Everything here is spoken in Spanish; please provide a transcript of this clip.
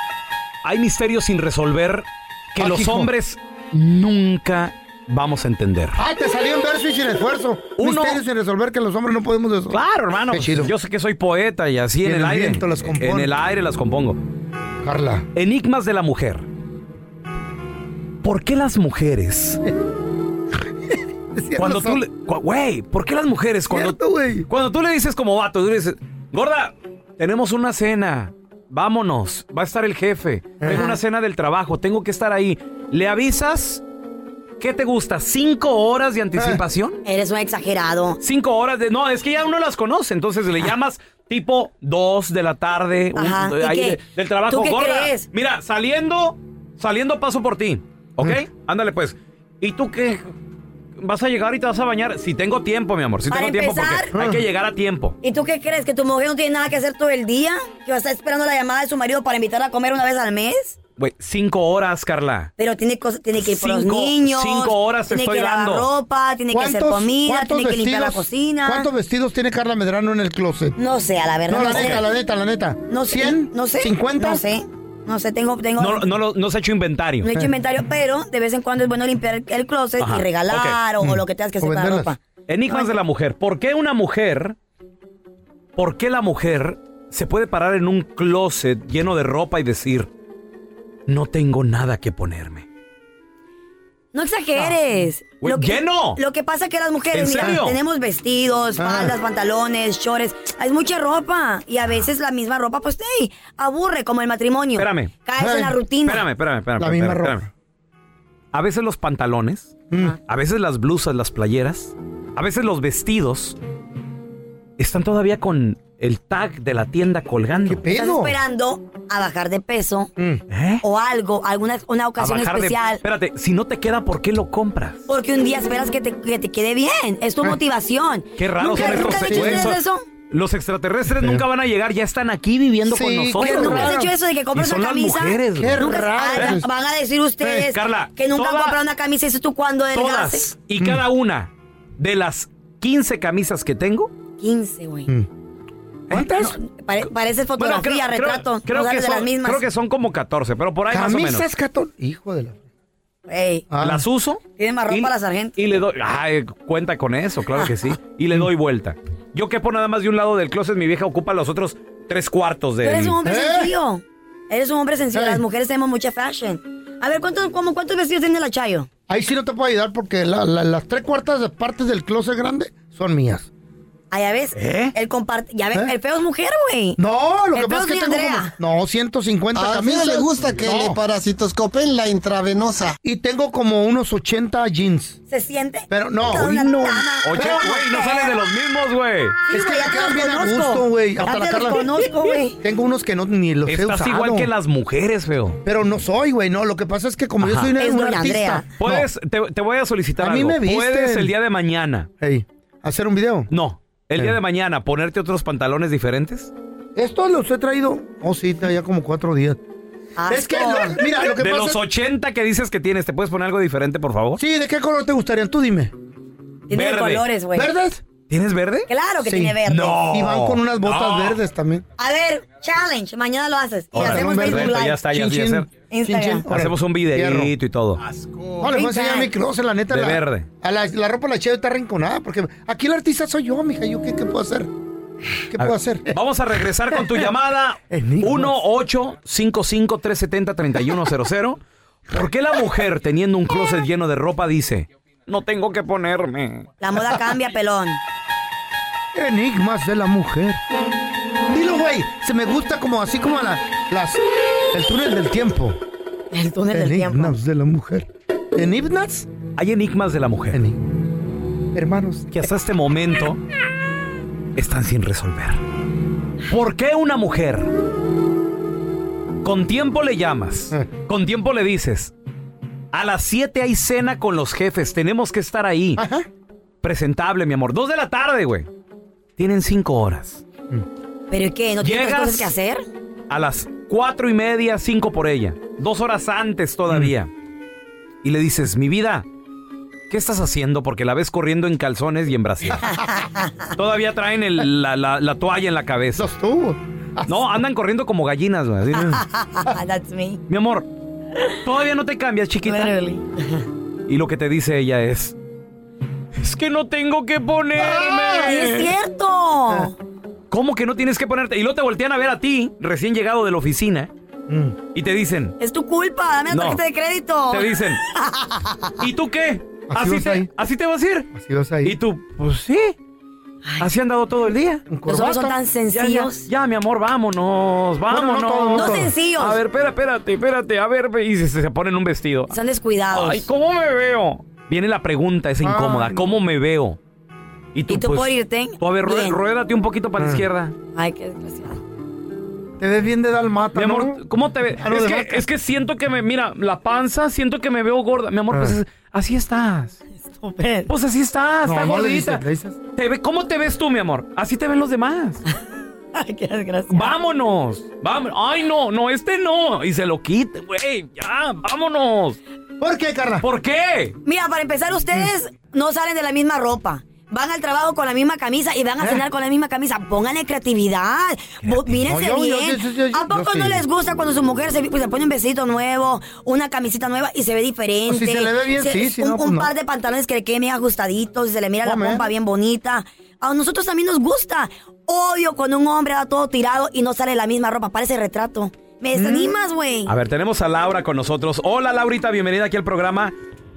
Hay misterios sin resolver que Ah, los hijo. hombres nunca vamos a entender. Ah, te salió en verso y sin esfuerzo. Uno- Misterios sin resolver que los hombres no podemos resolver. Claro, hermano. Qué chido. Ah, Yo sé que soy poeta y así en En el, el aire. viento las compongo. en el aire las compongo. Carla. Enigmas de la mujer. ¿Por qué las mujeres? Cuando tú le. cua- Güey, ¿por qué las mujeres? Cuando, Cierto, güey. cuando tú le dices como vato, tú le dices, Gorda, tenemos una cena. Vámonos. Va a estar el jefe. Tengo Ajá. una cena del trabajo. Tengo que estar ahí. ¿Le avisas? ¿Qué te gusta? ¿Cinco horas de anticipación? Eres un exagerado. Cinco horas de. No, es que ya uno las conoce. Entonces le llamas tipo dos de la tarde. un- Ajá, ¿y ahí qué? de- del trabajo. ¿Tú qué Gorda, crees? Mira, saliendo, saliendo paso por ti. ¿Ok? Mm. Ándale pues. ¿Y tú qué? ¿Vas a llegar y te vas a bañar? Si tengo tiempo, mi amor. Si Para tengo tiempo, porque empezar. Ah. hay que llegar a tiempo. ¿Y tú qué crees? ¿Que tu mujer no tiene nada que hacer todo el día? ¿Que va a estar esperando la llamada de su marido para invitarla a comer una vez al mes? Güey, cinco horas, Carla. Pero tiene, cosas, tiene que ir por los Cinco- niños. cinco horas te tiene estoy que lavar dando. ropa, Ah, tiene que hacer comida, cuántos tiene que limpiar la vestidos- cocina. Mm. ¿Cuántos vestidos tiene Carla Medrano en el closet? No sé, a la verdad. No, la sé. neta, la neta, la neta. No sé. ¿Cien? No sé. ¿Cincuenta? No sé. No sé, tengo... tengo No, no, lo- no se ha hecho inventario. Eh. No he hecho inventario, pero de vez en cuando es bueno limpiar el- el closet Ajá, y regalar o, o lo que tengas que O hacer para la venderlas. ropa. Enigmas de la mujer. ¿Por qué una mujer? ¿Por qué la mujer se puede parar en un closet lleno de ropa y decir, no tengo nada que ponerme? No exageres. Güey, que, ¡lleno! Lo que pasa es que las ¿En mujeres, mira, serio? tenemos vestidos, Ah. faldas, pantalones, shorts. Hay mucha ropa. Y a veces la misma ropa, pues, hey, aburre, como el matrimonio. Espérame. Caes Ay, en la Ah, rutina. Espérame, espérame, espérame. La misma espérame, ropa. espérame. A veces los pantalones, Mm. a veces las blusas, las playeras, a veces los vestidos están todavía con el tag de la tienda colgando. ¿Qué Estás pedo? esperando a bajar de peso Mm. ¿Eh? o algo, alguna una A ocasión bajar de- especial. Espérate, si no te queda, ¿por qué lo compras? Porque un día esperas que te, que te quede bien. Es tu Ah. motivación. Qué raro ¿Nunca, son estos ¿nunca has hecho sexos. ustedes eso? Los extraterrestres nunca van a llegar, ya están aquí viviendo Sí, con Oye, nosotros. Qué ¿Nunca has raro. hecho eso de que compras Y son una las camisa? mujeres, güey. Qué Nunca raro. Ah, van a decir ustedes Eh, Carla, que nunca han toda- comprado una camisa y dices tú cuando delgaste. Todas Mm. y cada una de las 15 camisas que tengo. 15, güey. ¿Eh? ¿Cuántas? No, pare- parece Mm. Bueno, fotografía, retrato. creo no que sales de son, las mismas. creo que son como 14, pero por ahí más o menos. ¿Camisas, catón? Hijo de la... Ey, Ah. Las uso. Tiene más ropa la sargento. Y le doy. Ay, cuenta con eso, claro que sí. Y Mm. le doy vuelta. Yo quepo nada más de un lado del closet, mi vieja ocupa los otros tres cuartos Tú eres de. un hombre ¿Eh? sencillo. Eres un hombre sencillo. Ey. Las mujeres tenemos mucha fashion. A ver, ¿cuántos, como, ¿cuántos vestidos tiene la Chayo? Ahí sí no te puedo ayudar porque la- la- las tres cuartas de partes del closet grande son mías. Ah, ya ves. ¿Eh? El comparte. Ya ves, ¿Eh? el feo es mujer, güey. No, lo El que pasa peor es que es mi tengo Andrea. como... No, 150 A mí camisas. le gusta que No. le parasitoscopen la intravenosa. Y tengo como unos 80 jeans. Se siente. Pero no. toda Uy, una no. dama. Oye, güey, no sales de los mismos, güey. Es que güey, me ya te quedan los bien a conozco. gusto, güey. Ya Hasta te la los Carla- conozco, güey. Tengo unos que no ni los he Estás usado. igual que las mujeres, feo. Pero no soy, güey, no. Lo que pasa es que como yo Ajá. soy una, Es una doña artista... Andrea. Puedes, te, te voy a solicitar A mí algo. me visten. Puedes el día de mañana. No. Ey, ¿hacer un video? No. El Eh. día de mañana, ponerte otros pantalones diferentes. Estos los he traído... Oh, sí, ya como cuatro días. Es que, Asco. mira, lo que De pasa... los 80 que dices que tienes, ¿te puedes poner algo diferente, por favor? Sí, ¿de qué color te gustarían? Tú dime. Tiene Verde. colores, güey. ¿Verdes? ¿Tienes verde? Claro que Sí. tiene verde. No. y van con unas botas no. verdes también. A ver, challenge. Mañana lo haces. Y Órale, hacemos un Facebook verdecito, Perfecto, Live. ya está, ya, ya hacer- Instagram. Órale. Hacemos un Fierro. videíto y todo. No, le voy a enseñar mi closet, la neta. De la, verde. A la, la ropa de la cheve está rinconada, porque aquí el artista soy yo, mija. ¿Yo qué, qué puedo hacer? ¿Qué puedo hacer? Vamos a regresar con tu llamada Enigmas. 1-855-370-3100. ¿Por qué la mujer teniendo un closet lleno de ropa dice, no tengo que ponerme? La moda cambia, pelón. Enigmas de la mujer. Dilo, güey. Se me gusta como así como a la- las... El túnel del tiempo. El túnel del tiempo. Enigmas de la mujer. ¿Enigmas? Hay enigmas de la mujer Enigmas. Hermanos. que hasta este momento están sin resolver. ¿Por qué una mujer Con tiempo le llamas. Con tiempo le dices. A las 7 hay cena con los jefes. Tenemos que estar ahí. Presentable, mi amor. Dos de la tarde, güey. Tienen cinco horas. ¿Pero ¿y qué? ¿No tiene otras Llegas- cosas que hacer? A las cuatro y media, cinco por ella. Dos horas antes todavía. Mm. Y le dices, mi vida, ¿qué estás haciendo? Porque la ves corriendo en calzones y en brasier. todavía traen el- la, la- la toalla en la cabeza. No, andan corriendo como gallinas, güey. así. That's me. Mi amor, todavía no te cambias, chiquita. Literally. Y lo que te dice ella es... Es que no tengo que Ah, ¡Sí ponerme. es cierto! ¿Cómo que no tienes que ponerte? Y luego te voltean a ver a ti, recién llegado de la oficina, Mm. y te dicen... Es tu culpa, dame la No. tarjeta de crédito. Te dicen, ¿y tú qué? Así ¿Así, vas ahí. te, ¿así te vas a ir? Así vas ahí. Y tú, pues sí. Así han dado todo el día. Los hombres son tan Ya, ya, sencillos. ya, Ah, mi amor, vámonos, vámonos. todo, no No todo. sencillos. A ver, espera, espérate, espérate, a ver. Y se, se ponen un vestido. Son descuidados. Ay, ¿cómo me veo? Viene la pregunta, es incómoda. Ay. ¿Cómo me veo? pues, Y tú por irte, Tú, a ver, rué- bien. ruédate un poquito Ah. para la izquierda. Ay, qué desgraciado. Te ves bien de Dalmata, Mi amor, ¿no? ¿cómo te ves? Ah, no, Es de que, vaca. es que siento que me, mira, la panza, siento que me veo gorda. Mi amor, Ah. pues es- así estás. Estúpido. Pues así estás, No, está no le gordita. dices, le dices. Te ve- ¿Cómo te ves tú, mi amor? Así te ven los demás. Ay, qué desgraciado. vámonos, vámonos. Ay, no, no, este no. Y se lo quita, güey. Ya, vámonos. ¿Por qué, Carla? ¿Por qué? Mira, para empezar, ustedes no salen de la misma ropa. Van al trabajo con la misma camisa y ¿Eh? van a cenar con la misma camisa. Pónganle creatividad. Vo- Mírense No, yo- yo- bien. yo- yo- yo- ¿A poco yo no sí. les gusta cuando su mujer se, pues, se pone un vestido nuevo, una camisita nueva y se ve diferente? Pues, si se le ve bien, sí, si un, no, pues, un no. par de pantalones que le queden bien ajustaditos y se le mira la Hombre. pompa bien bonita. A nosotros también nos gusta. Obvio, cuando un hombre da todo tirado y no sale la misma ropa, parece retrato. Me Mm. desanimas, güey. A ver, tenemos a Laura con nosotros. Hola, Laurita, bienvenida aquí al programa.